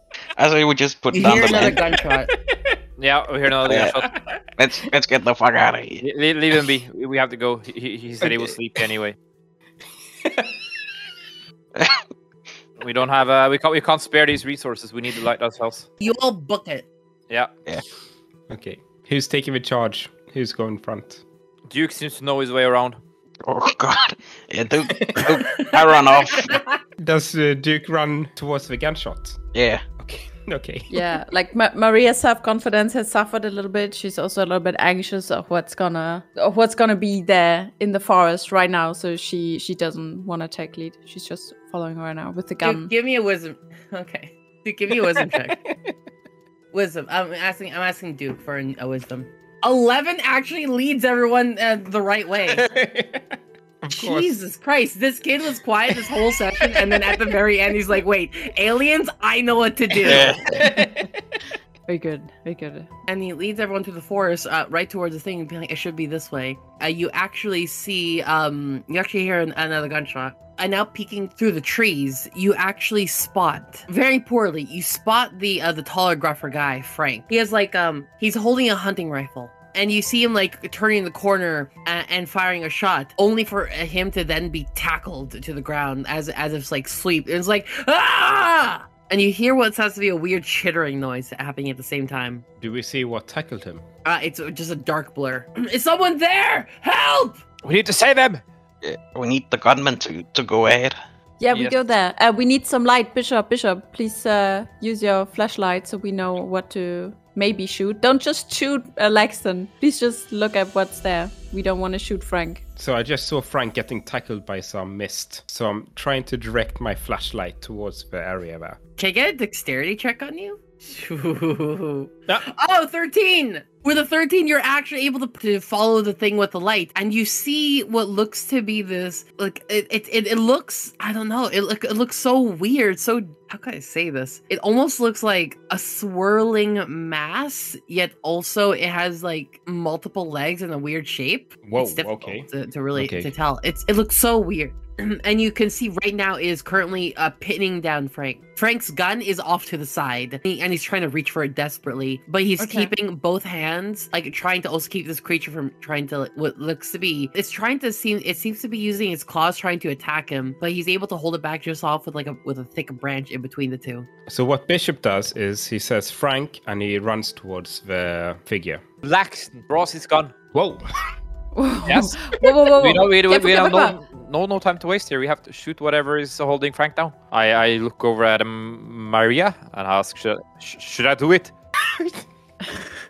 I say we just put You down hear the another lantern. gunshot. Yeah, we hear another Yeah. shot. Let's let's get the fuck out of here. Le- leave him be. We- We have to go. He- He, he said he will Okay. sleep anyway. we don't have. Uh, we can't. We can't spare these resources. We need to light ourselves. You all book it. Yeah. Okay, who's taking the charge? Who's going front? Duke seems to know his way around. Oh god. Yeah, Duke, Duke, I run off. Does uh, Duke run towards the gunshot? Yeah. Okay, okay. Yeah. Like Ma- Maria's self-confidence has suffered a little bit. She's also a little bit anxious of what's gonna of what's gonna be there in the forest right now. So she she doesn't want to take lead. She's just following right now with the Dude, gun. give me a wisdom. Okay. Dude, give me a wisdom check. Wisdom. I'm asking. I'm asking Duke for an- a wisdom. Eleven actually leads everyone uh, the right way. Of course. Jesus Christ, this kid was quiet this whole session, and then at the very end, he's like, wait, aliens, I know what to do. Very good. Very good. and he leads everyone through the forest, uh, right towards the thing, and being like, it should be this way. Uh, you actually see, um, you actually hear an- another gunshot. And now peeking through the trees, you actually spot very poorly. You spot the uh, the taller, gruffer guy, Frank. He has like um, he's holding a hunting rifle, and you see him like turning the corner and, and firing a shot, only for him to then be tackled to the ground as as if like sleep. It's like ah, and you hear what sounds to be a weird chittering noise happening at the same time. Do we see what tackled him? Uh, it's uh, just a dark blur. Is someone there? Help! We need to save him. Yeah, we need the gunman to, to go ahead. Yeah, we Yes. go there. Uh, we need some light, Bishop. Bishop, please uh, use your flashlight so we know what to maybe shoot. Don't just shoot uh, Laxton. Please just look at what's there. We don't want to shoot Frank. So I just saw Frank getting tackled by some mist. So I'm trying to direct my flashlight towards the area there. Can I get a dexterity check on you? Ah. Oh, 13! With a 13, you're actually able to, to follow the thing with the light, and you see what looks to be this. Like, it, it, it, it looks, I don't know, it, look, it looks so weird. So, how can I say this? It almost looks like a swirling mass, yet also it has like multiple legs and a weird shape. Whoa, it's difficult okay. to, to really Okay. to tell. It's it looks so weird. And you can see right now it is currently uh, pinning down Frank. Frank's gun is off to the side, and he- and he's trying to reach for it desperately. But he's Okay. keeping both hands, like trying to also keep this creature from trying to what looks to be. It's trying to seem. It seems to be using its claws trying to attack him, but he's able to hold it back just off with like a with a thick branch in between the two. So what Bishop does is he says Frank and he runs towards the figure. Laxton draws his gun. Whoa. Yes. whoa, whoa, whoa, whoa. We don't. We, we, Careful, we don't. careful, No, no, no time to waste here. We have to shoot whatever is holding Frank down. I, I look over at um, Maria and ask, should, I- sh- should I do it?